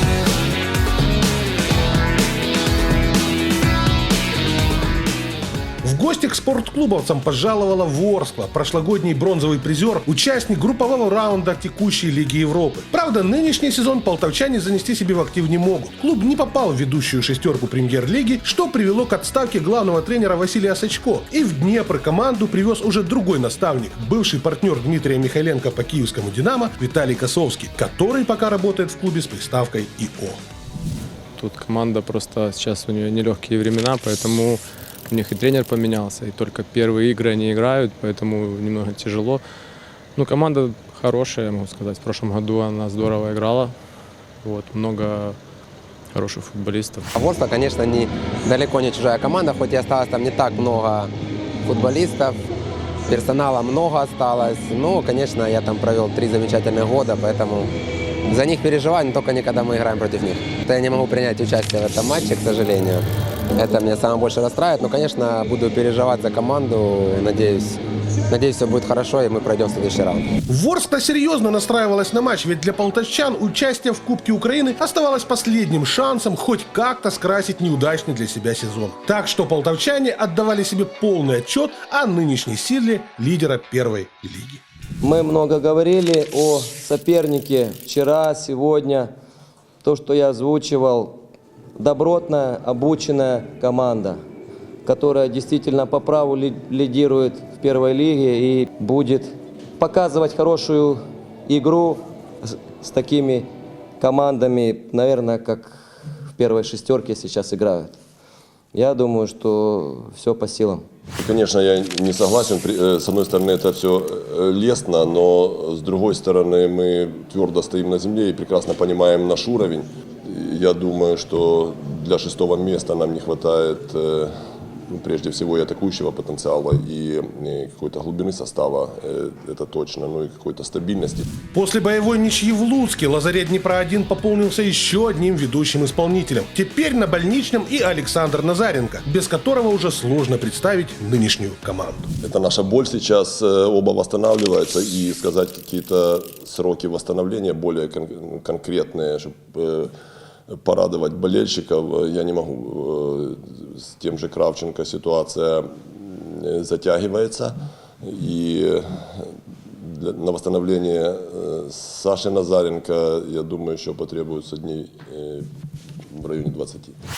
В гости к спортклубовцам пожаловала Ворскла, прошлогодний бронзовый призер, участник группового раунда текущей Лиги Европы. Правда, нынешний сезон полтовчане занести себе в актив не могут. Клуб не попал в ведущую шестерку премьер-лиги, что привело к отставке главного тренера Василия Сачко. И в Днепр команду привез уже другой наставник, бывший партнер Дмитрия Михайленко по киевскому «Динамо» Виталий Косовский, который пока работает в клубе с приставкой ИО. Тут команда просто сейчас у нее нелегкие времена, поэтому у них и тренер поменялся, и только первые игры они играют, поэтому немного тяжело. Ну, команда хорошая, могу сказать. В прошлом году она здорово играла. Вот, много хороших футболистов. А Ворскла, конечно, не, далеко не чужая команда, хоть и осталось там не так много футболистов, персонала много осталось. Ну, конечно, я там провел три замечательных года, поэтому за них переживаю, но только не когда мы играем против них. Я не могу принять участие в этом матче, к сожалению. Это меня самое больше расстраивает, но, конечно, буду переживать за команду, надеюсь. Надеюсь, все будет хорошо, и мы пройдем следующий раунд. Ворскла серьезно настраивалась на матч, ведь для полтовчан участие в Кубке Украины оставалось последним шансом хоть как-то скрасить неудачный для себя сезон. Так что полтовчане отдавали себе полный отчет о нынешней силе лидера первой лиги. Мы много говорили о сопернике вчера, сегодня. То, что я озвучивал, добротная, обученная команда, которая действительно по праву ли- лидирует в первой лиге и будет показывать хорошую игру с такими командами, наверное, как в первой шестерке сейчас играют. Я думаю, что все по силам. Конечно, я не согласен. Э, С одной стороны, это все лестно, но с другой стороны, мы твердо стоим на земле и прекрасно понимаем наш уровень. Я думаю, что для шестого места нам не хватает э, ну, прежде всего и атакующего потенциала, и э, какой-то глубины состава, э, это точно, ну и какой-то стабильности. После боевой ничьи в Луцке Лазарет Днепра-1 пополнился еще одним ведущим исполнителем. Теперь на больничном и Александр Назаренко, без которого уже сложно представить нынешнюю команду. Это наша боль сейчас, э, оба восстанавливаются, и сказать какие-то сроки восстановления более кон- конкретные, чтобы порадовать болельщиков, э, я не могу. Э, С тем же Кравченко ситуация э, затягивается, и для- на восстановление э, Саши Назаренко, я думаю, еще потребуется дней э, в районе 20.